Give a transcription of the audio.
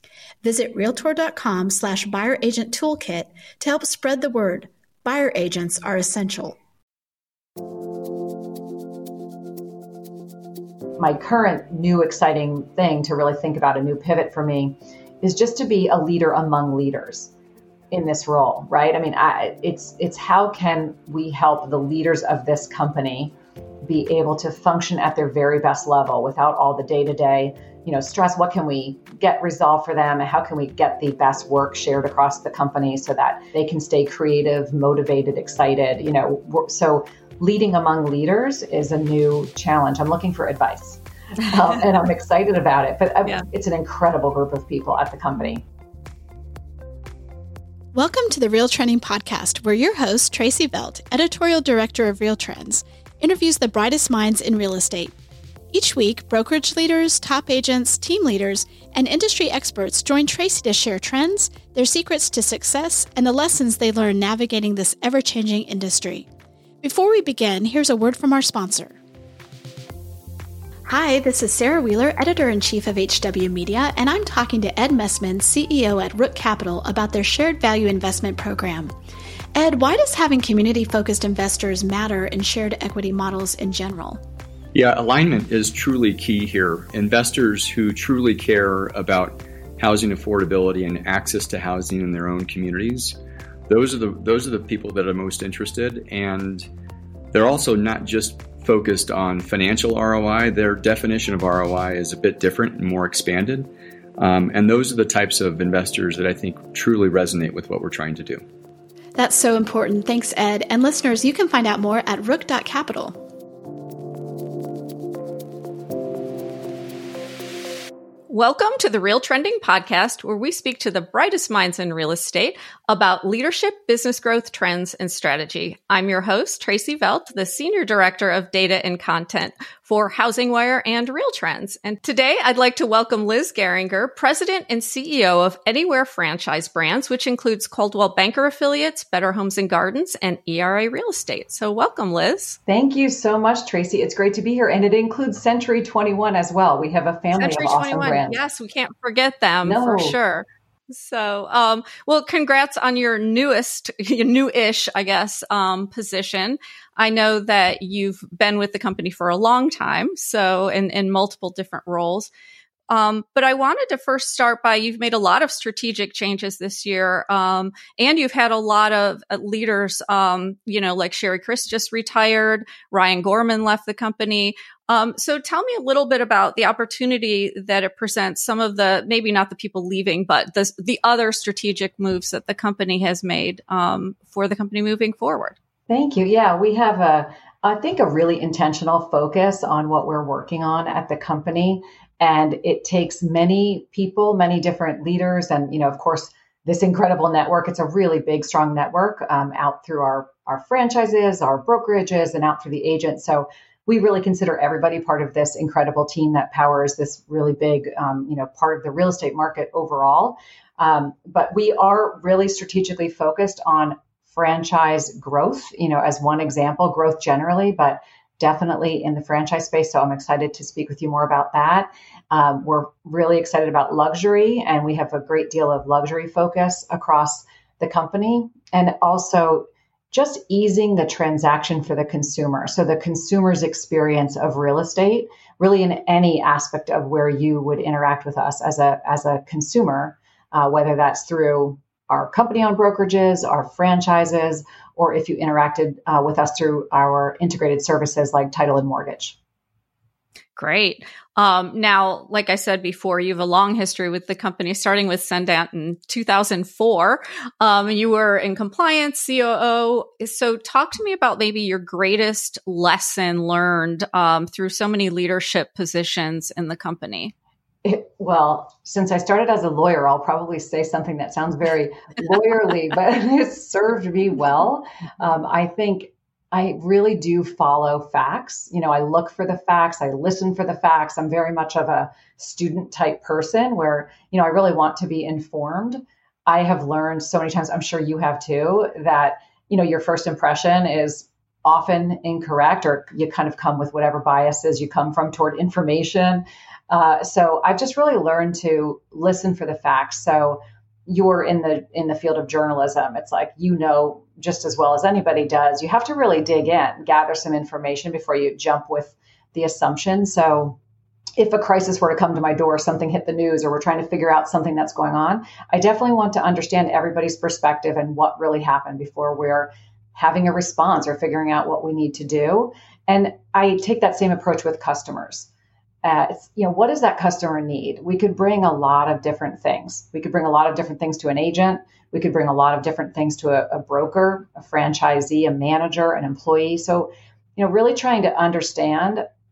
Visit Realtor.com slash buyer agent toolkit to help spread the word. Buyer agents are essential. My current new exciting thing to really think about a new pivot for me is just to be a leader among leaders in this role, right? I mean, I, it's it's how can we help the leaders of this company be able to function at their very best level without all the day to day, you know, stress. What can we get resolved for them, and how can we get the best work shared across the company so that they can stay creative, motivated, excited? You know, so leading among leaders is a new challenge. I'm looking for advice. um, and I'm excited about it. But uh, yeah. it's an incredible group of people at the company. Welcome to the Real Trending Podcast, where your host, Tracey Velt, editorial director of Real Trends, interviews the brightest minds in real estate. Each week, brokerage leaders, top agents, team leaders, and industry experts join Tracey to share trends, their secrets to success, and the lessons they learn navigating this ever changing industry. Before we begin, here's a word from our sponsor. Hi, this is Sarah Wheeler, editor in chief of HW Media, and I'm talking to Ed Messman, CEO at Rook Capital, about their shared value investment program. Ed, why does having community focused investors matter in shared equity models in general? Yeah, alignment is truly key here. Investors who truly care about housing affordability and access to housing in their own communities, those are the those are the people that are most interested and they're also not just focused on financial ROI. Their definition of ROI is a bit different and more expanded. Um, and those are the types of investors that I think truly resonate with what we're trying to do. That's so important. Thanks, Ed. And listeners, you can find out more at rook.capital. Welcome to the Real Trending Podcast, where we speak to the brightest minds in real estate about leadership, business growth, trends, and strategy. I'm your host, Tracey Velt, the Senior Director of Data and Content for HousingWire and Real Trends. And today I'd like to welcome Liz Gehringer, President and CEO of Anywhere Franchise Brands, which includes Coldwell Banker Affiliates, Better Homes and Gardens, and ERA Real Estate. So welcome, Liz. Thank you so much, Tracey. It's great to be here. And it includes Century 21 as well. We have a family Century of awesome 21. brands. Yes, we can't forget them no. for sure. So, um, well, congrats on your newest, new-ish, I guess, um, position. I know that you've been with the company for a long time, so in, in multiple different roles. Um, but I wanted to first start by you've made a lot of strategic changes this year, um, and you've had a lot of uh, leaders, um, you know, like Sherry Chris just retired, Ryan Gorman left the company. Um, so tell me a little bit about the opportunity that it presents. Some of the maybe not the people leaving, but the the other strategic moves that the company has made um, for the company moving forward. Thank you. Yeah, we have a I think a really intentional focus on what we're working on at the company and it takes many people, many different leaders and you know of course this incredible network. It's a really big, strong network um, out through our our franchises, our brokerages, and out through the agents. So we really consider everybody part of this incredible team that powers this really big, um, you know, part of the real estate market overall. Um, but we are really strategically focused on franchise growth, you know, as one example, growth generally, but definitely in the franchise space. So I'm excited to speak with you more about that. Um, we're really excited about luxury, and we have a great deal of luxury focus across the company, and also just easing the transaction for the consumer. So the consumer's experience of real estate, really in any aspect of where you would interact with us as a as a consumer, uh, whether that's through our company-owned brokerages, our franchises, or if you interacted uh, with us through our integrated services like title and mortgage. Great. Um, now, like I said before, you have a long history with the company, starting with Cendant in 2004. Um, you were in compliance, COO. So, talk to me about maybe your greatest lesson learned um, through so many leadership positions in the company. It, well, since I started as a lawyer, I'll probably say something that sounds very lawyerly, but it served me well. Um, I think I really do follow facts. You know, I look for the facts, I listen for the facts. I'm very much of a student type person where, you know, I really want to be informed. I have learned so many times, I'm sure you have too, that you know your first impression is often incorrect or you kind of come with whatever biases you come from toward information uh, so i've just really learned to listen for the facts. So you're in the in the field of journalism. It's like you know just as well as anybody does you have to really dig in gather some information before you jump with the assumption. So if a crisis were to come to my door something hit the news or we're trying to figure out something that's going on i definitely want to understand everybody's perspective and what really happened before we're having a response or figuring out what we need to do. And i take that same approach with customers uh, you know, what does that customer need? We could bring a lot of different things. We could bring a lot of different things to an agent. We could bring a lot of different things to a, a broker, a franchisee, a manager, an employee. So, you know, really trying to understand